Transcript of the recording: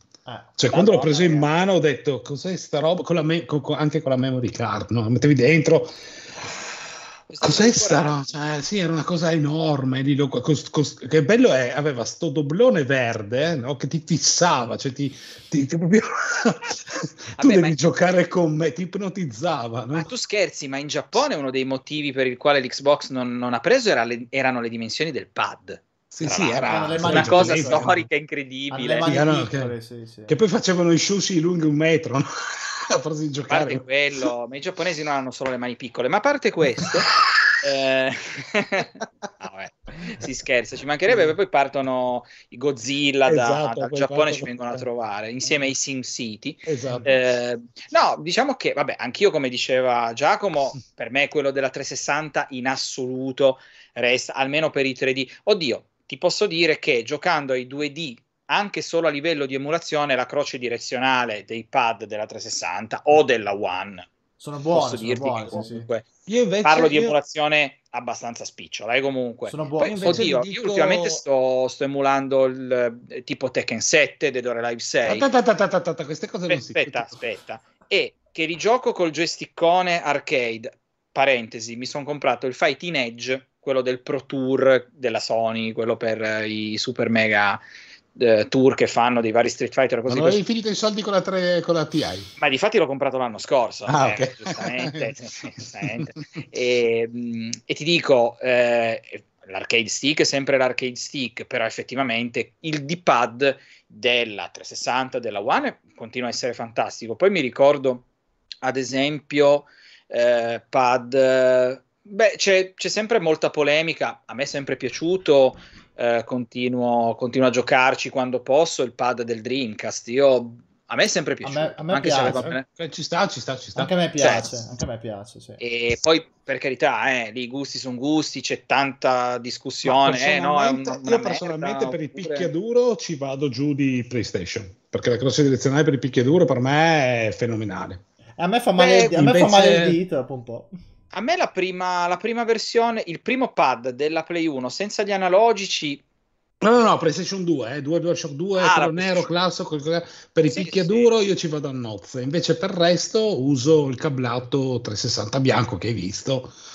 Ah, cioè, quando l'ho preso in mano ho detto cos'è sta roba, con me- con, anche con la memory card, no? mettevi dentro Cos'è sta roba? Cioè, sì, era una cosa enorme. Lì, lo, cos, cos, che bello è, aveva sto doblone verde no? che ti fissava, cioè ti, ti, ti proprio... tu Vabbè, devi giocare con me, ti ipnotizzava. No? Ma tu scherzi, ma in Giappone uno dei motivi per il quale l'Xbox non, non ha preso era le, erano le dimensioni del pad. Sì, sì, era una cosa storica incredibile. Che, sì, sì. che, poi facevano i sushi lunghi un metro. No? a farsi giocare. A parte quello, ma i giapponesi non hanno solo le mani piccole, ma a parte questo, eh... no, si scherza, ci mancherebbe, poi partono i Godzilla esatto, da, dal Giappone ci vengono a trovare insieme ai Sim City. Esatto. Eh, no, diciamo che, vabbè, anch'io come diceva Giacomo, per me quello della 360 in assoluto resta, almeno per i 3D. Oddio, ti posso dire che giocando ai 2D anche solo a livello di emulazione la croce direzionale dei pad della 360 o della One. Sono buone, sono buone comunque, sì, sì. Io invece, parlo di emulazione io... abbastanza spicciola, eh, comunque. Sono buone. Poi, oddio, dico... io ultimamente sto, sto, emulando il eh, tipo Tekken 7, Dead or Alive 6. Aspetta, queste cose non aspetta, si Aspetta, E che rigioco col joystickone arcade, parentesi, mi sono comprato il Fighting Edge, quello del Pro Tour della Sony, quello per eh, i super mega eh, tour che fanno dei vari Street Fighter così. Non avevi finito i soldi con la, 3, con la TI? Ma di fatti l'ho comprato l'anno scorso, ah, eh, okay. giustamente. giustamente. E, mm, e, ti dico, eh, l'arcade stick è sempre l'arcade stick, però effettivamente il D-pad della 360, della One continua a essere fantastico. Poi mi ricordo, ad esempio, eh, pad... Beh, c'è, c'è sempre molta polemica, a me è sempre piaciuto eh, continuo, continuo, a giocarci quando posso il pad del Dreamcast. Io, a me è sempre piaciuto. A me, a me anche piace. Se ci sta, ci sta, ci sta. Anche a me piace. Sì. Anche a me piace sì. E poi, per carità, eh, i gusti sono gusti, c'è tanta discussione. Eh, no, un, io personalmente per il picchiaduro ci vado giù di PlayStation, perché la croce direzionale per il picchiaduro per me è fenomenale. A me fa male, Beh, a me invece... fa male il dito dopo un po'. A me la prima, la prima versione, il primo pad della Play 1 senza gli analogici No, no, no, PlayStation 2, eh, 2 DualShock 2, ah, quello nero classico, per i sì, picchiaduro sì. io ci vado a nozze, invece per il resto uso il cablato 360 bianco che hai visto,